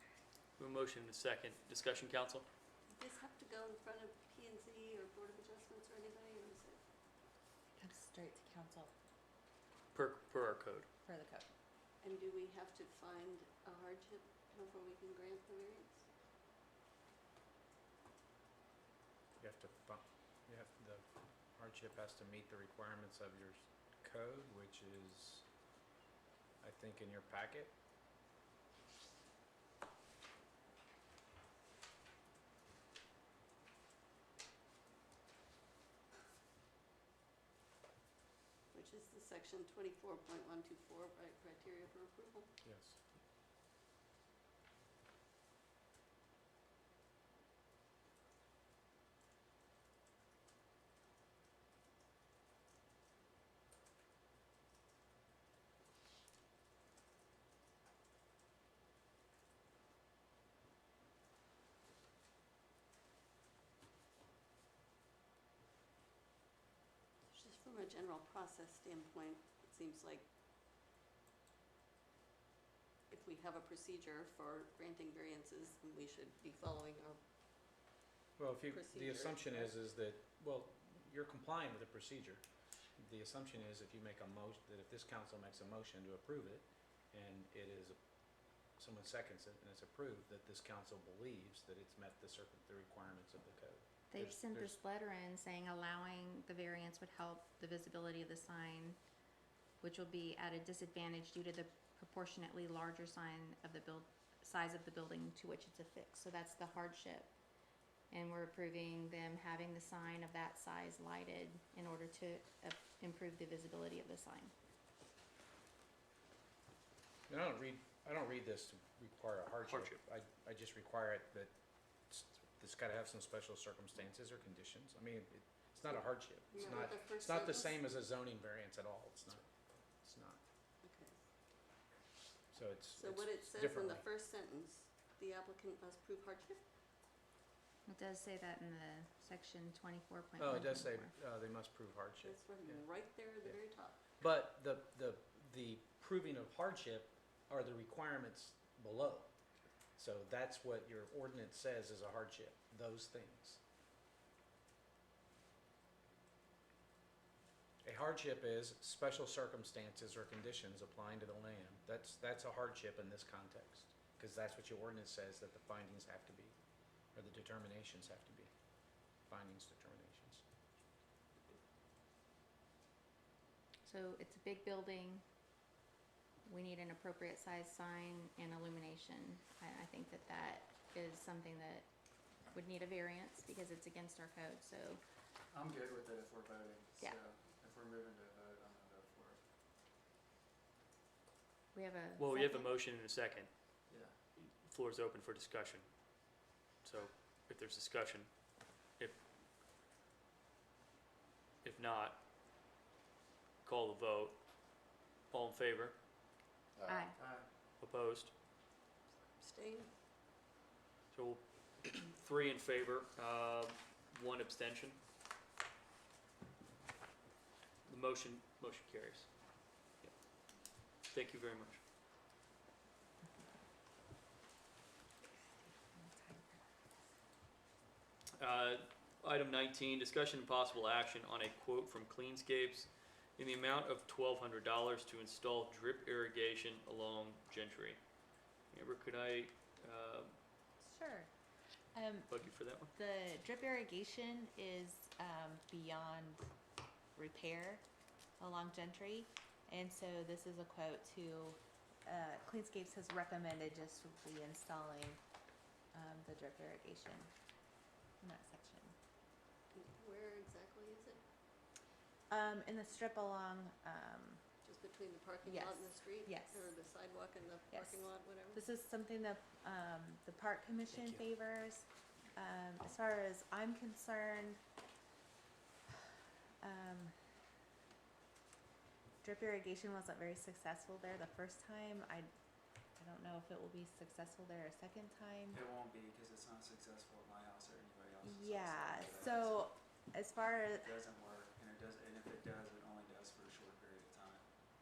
We have a motion and a second. Discussion, council? Does this have to go in front of P and Z or Board of Adjustments or anybody, or is it? Comes straight to council Per, per our code. for the code. And do we have to find a hardship before we can grant the variance? You have to, fi- you have, the hardship has to meet the requirements of your s- code, which is, I think, in your packet. Which is the section twenty-four point one two four, right, criteria for approval? Yes. Just from a general process standpoint, it seems like if we have a procedure for granting variances, then we should be following our, Well, if you, the Procedure, assumption right? is, is that, well, you're complying with the procedure. The assumption is if you make a motion, that if this council makes a motion to approve it, and it is, someone seconds it and it's approved, that this council believes that it's met the circuit, the requirements of the code. They've There's- sent there's- this letter in saying allowing the variance would help the visibility of the sign, which will be at a disadvantage due to the proportionately larger sign of the build, size of the building to which it's affixed, so that's the hardship. And we're approving them having the sign of that size lighted in order to uh, improve the visibility of the sign. And I don't read, I don't read this to require a hardship. Hardship. I, I just require it that s- it's gotta have some special circumstances or conditions. I mean, it- it's not a hardship. It's you know, not, the it's first not the sentence? same as a zoning variance at all. It's not, it's not. Okay. So it's, So what it's it says in the differently. first sentence, the applicant must prove hardship? It does say that in the section twenty-four point Oh, one. it does say, uh, they must prove hardship. That's from yeah. right there at the Yeah. very top. But the, the, the proving of hardship are the requirements below. So that's what your ordinance says is a hardship, those things. A hardship is special circumstances or conditions applying to the land. That's, that's a hardship in this context, because that's what your ordinance says that the findings have to be, or the determinations have to be. Findings, determinations. So it's a big building. We need an appropriate size sign and illumination. I, I think that that is something that would need a variance because it's against our code, so I'm good with it if we're voting, so Yeah. if we're moving to a vote, I'm gonna vote for it. we have a. Well, we have a second? motion and a second. Yeah. Floor is open for discussion. So if there's discussion, if, if not, call the vote. All in favor? Aye. Aye. Opposed? Abstain? So we'll- three in favor, uh, one abstention. The motion, motion carries. Yep. Thank you very much. Uh, Item 19, discussion and possible action on a quote from Cleanscapes in the amount of $1,200 to install drip irrigation along Gentry. Amber, could I uh, Sure. Um, bug you for that one? the drip irrigation is, um, beyond repair along Gentry. And so this is a quote to, uh, Cleanscapes has recommended just reinstalling, um, the drip irrigation in that section. Where exactly is it? Um, in the strip along, um, Just between the parking lot and the street? yes. Or the sidewalk and the Yes. parking lot, whatever? This is something that, um, the park commission Thank favors. Um, as far as I'm concerned, um, drip irrigation wasn't very successful there the first time. I, I don't know if it will be successful there a second time. It won't be, cause it's not successful at my house or anybody else's. house, Yeah, but I so as far as, just- It doesn't work, and it does, and if it does, it only does for a short period of time.